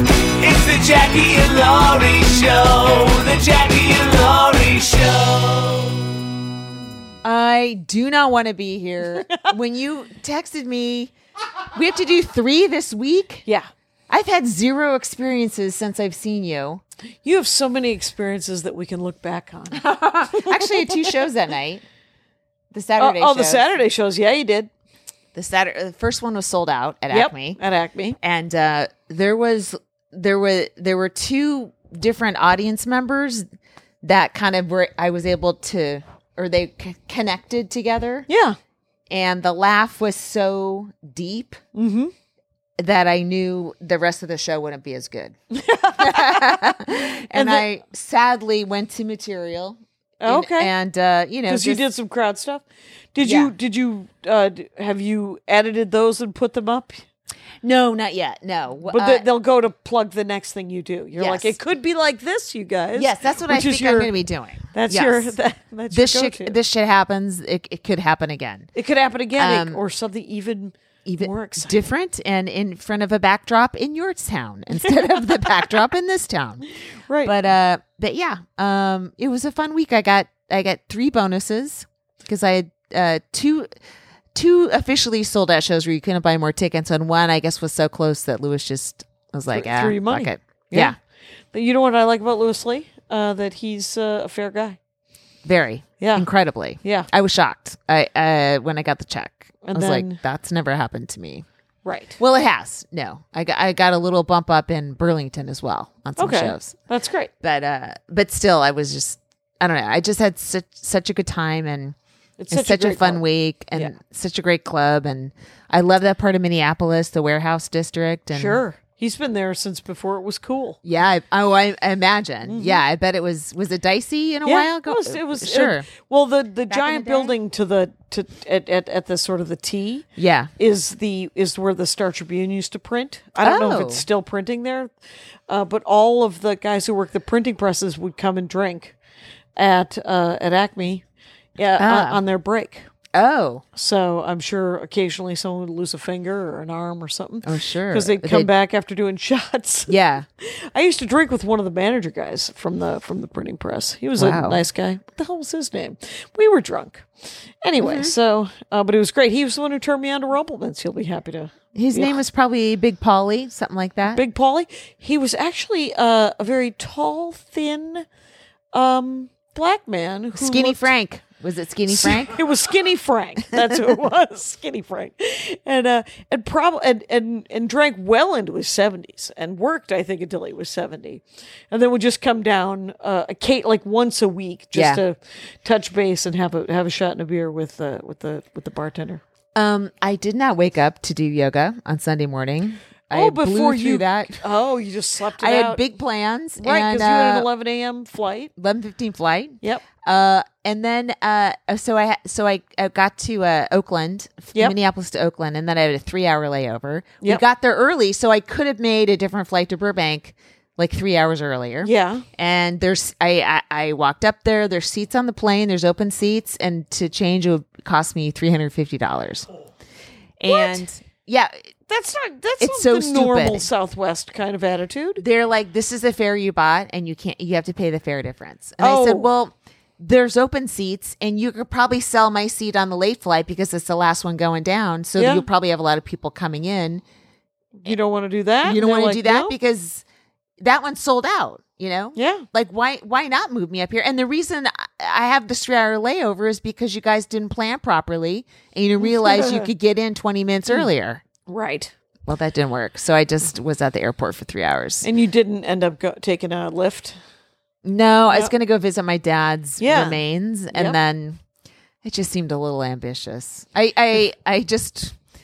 It's the Jackie and Laurie Show. The Jackie and Laurie Show. I do not want to be here. when you texted me, we have to do three this week. Yeah. I've had zero experiences since I've seen you. You have so many experiences that we can look back on. oh, Actually, I had two shows that night. The Saturday. oh, the shows. Saturday shows. Yeah, you did. The Saturday. The first one was sold out at yep. Acme, At Acme. and uh, there was there were there were two different audience members that kind of were I was able to or they c- connected together. Yeah. and the laugh was so deep Mm-hmm. that I knew the rest of the show wouldn't be as good. and And the- I sadly went to material. and- Okay. and uh, you know, Because you just- did some crowd stuff. Did Yeah. you? Did you? Uh, d- have you edited those and put them up? no, not yet, no. But Uh, they- they'll go to plug the next thing you do. You're like, Yes. it could be like this, you guys. yes, that's what I Which is think I'm your- going to be doing. That's Yes. your. That, that's this your shit. go-to. This shit happens. It, it could happen again. It could happen again, it- Um, or something even Even more exciting. different and in front of a backdrop in your town instead of the backdrop in this town. right? but uh but yeah um it was a fun week i got i got three bonuses because i had uh two two officially sold out shows where you couldn't buy more tickets and one i guess was so close that lewis just was like Threw- ah, threw you fuck money. it. Yeah. But you know what I like about Lewis Lee? Uh, that he's uh, a fair guy. very Yeah. incredibly Yeah. i was shocked i uh when i got the check And i was then- like that's never happened to me Right. well it has no i got, I got a little bump up in burlington as well on some Okay. shows That's great. but uh but still i was just i don't know i just had such such a good time and It's it's such such, a a, great fun club. week and Yeah. such a great club and i love that part of minneapolis the warehouse district and Sure. He's been there since before it was cool. yeah I, oh I, I imagine yeah i bet it was was it dicey in a while ago Mm-hmm. It was, it was sure it- well, the the giant the day? building to the to at, at at the sort of the T yeah is the is where the Star Tribune used to print. I don't know if Oh. it's still printing there, uh, but all of the guys who work the printing presses would come and drink at uh, at Acme, yeah, Ah. on, on their break. oh So I'm sure occasionally someone would lose a finger or an arm or something. Oh, sure. because they'd But come they'd- back after doing shots. yeah I used to drink with one of the manager guys from the from the printing press. He was a Wow. nice guy. What the hell was his name? We were drunk. Anyway, Mm-hmm. so uh, but it was great. He was the one who turned me on to Rumplemans. He'll be happy to. his name was probably big polly something like that Big Polly. He was actually uh, a very tall, thin, um, black man. Who skinny looked- frank was it skinny frank It was Skinny Frank. That's who it was, Skinny Frank, and uh, and probably and, and and drank well into his seventies and worked, I think, until he was seventy, and then would just come down uh, a Kate like once a week just Yeah. to touch base and have a have a shot and a beer with uh, with the with the bartender. um i did not wake up to do yoga on sunday morning i oh, before blew through you that oh, you just slept. It i had out. big plans right and, because you had an uh, eleven a.m. flight. eleven fifteen flight. Yep. Uh, and then uh, so I so I, I got to uh, Oakland, f- Yep. Minneapolis to Oakland, and then I had a three hour layover. Yep. We got there early, so I could have made a different flight to Burbank, like three hours earlier. Yeah. And there's I, I I walked up there. There's seats on the plane. There's open seats, and to change it would cost me three hundred fifty dollars. And yeah, That's not that's It's not so the normal stupid. Southwest kind of attitude. they're like, "This is a fare you bought, and you can't. You have to pay the fare difference." And I Oh. said, "Well, there's open seats, and you could probably sell my seat on the late flight because it's the last one going down. So Yeah. you'll probably have a lot of people coming in. You don't want to do that. You don't They're want to like, do that "No." because that one's sold out. You know, Yeah. Like, why why not move me up here? And the reason I- I have this three hour layover is because you guys didn't plan properly, and you didn't realize you could get in twenty minutes Mm. earlier. Right. Well, that didn't work. So I just was at the airport for three hours. And you didn't end up go- taking a lift. No, I Yep. was going to go visit my dad's Yeah. remains, and Yep. then it just seemed a little ambitious. I I, I just